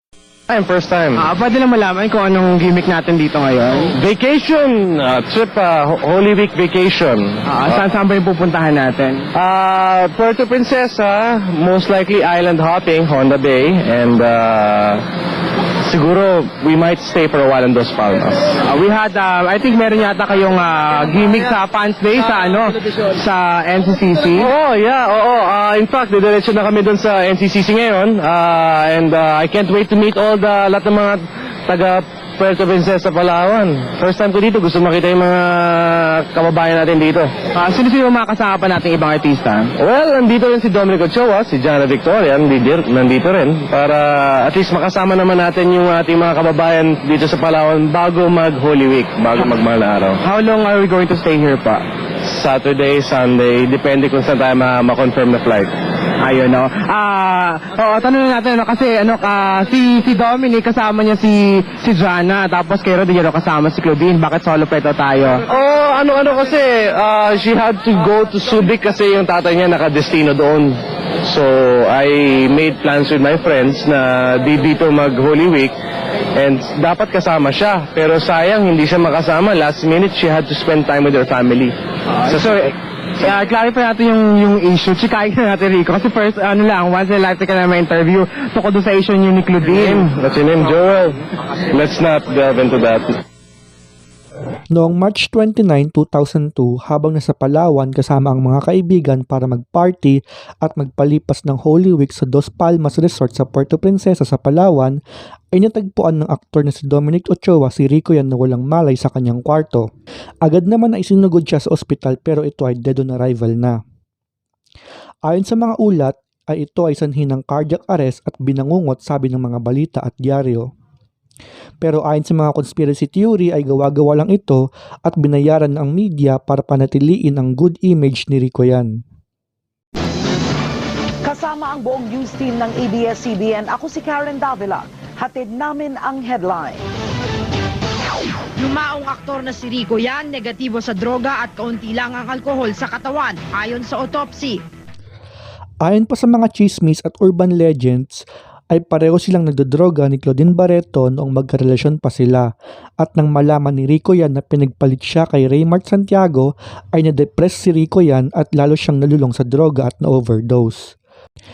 Time, first time. Ah, pwede lang malaman kung anong gimmick natin dito ngayon. Vacation, uh, trip, uh, Ho- Holy Week vacation. Ah, saan saan ba yung pupuntahan natin? Uh, Puerto Princesa, most likely island hopping, Honda Bay, and uh, siguro we might stay for a while in Dos Palmas. Ah, we had, uh, I think meron yata kayong ah, gimmick sa Fans Day sa ano, sa NCCC. Oo, yeah, oo. Uh, in fact, didiretso na kami doon sa NCCC ngayon. Uh, and uh, I can't wait to meet all the, lahat ng mga taga Puerto Princesa, Palawan. First time ko dito, gusto makita yung mga kababayan natin dito. Ah, sino-sino mga kasama pa nating ibang artista? Well, nandito rin si Dominic Ochoa, si Jana Victoria, nandito, nandito rin. Para at least makasama naman natin yung ating mga kababayan dito sa Palawan bago mag Holy Week, bago magmahal na araw. How long are we going to stay here pa? Saturday, Sunday, depende kung saan tayo ma- ma-confirm na flight. Ayun, no. Ah, oo, tanong natin, no, kasi ano, ka, si, si Dominic, kasama niya si, si Jana, tapos kay Rodrigo kasama si Claudine. Bakit solo peto tayo? Oh, ano-ano kasi, uh, she had to go to Subic kasi yung tatay niya nakadestino doon. So, I made plans with my friends na di dito mag Holy Week and dapat kasama siya. Pero sayang, hindi siya makasama. Last minute, she had to spend time with her family. So, so uh, clarify natin yung, yung issue. Chikahin na natin, Rico. Kasi first, ano lang, once in a lifetime ka na may interview tungkol doon sa issue niyo ni Claudine. What's your name? Joel. Let's not delve into that. Noong March 29, 2002, habang nasa Palawan kasama ang mga kaibigan para mag-party at magpalipas ng Holy Week sa Dos Palmas Resort sa Puerto Princesa sa Palawan, ay natagpuan ng aktor na si Dominic Ochoa si Rico yan na walang malay sa kanyang kwarto. Agad naman na isinugod siya sa ospital pero ito ay dead on arrival na. Ayon sa mga ulat, ay ito ay sanhi ng cardiac arrest at binangungot sabi ng mga balita at dyaryo. Pero ayon sa mga conspiracy theory ay gawa-gawa lang ito at binayaran ng media para panatiliin ang good image ni Rico yan. Kasama ang buong news team ng ABS-CBN, ako si Karen Davila. Hatid namin ang headline. Lumaong aktor na si Rico yan, negatibo sa droga at kaunti lang ang alkohol sa katawan ayon sa autopsy. Ayon pa sa mga chismis at urban legends, ay pareho silang nagdodroga ni Claudine Barreto noong magkarelasyon pa sila at nang malaman ni Rico yan na pinagpalit siya kay Raymart Santiago ay na-depress si Rico yan at lalo siyang nalulong sa droga at na-overdose.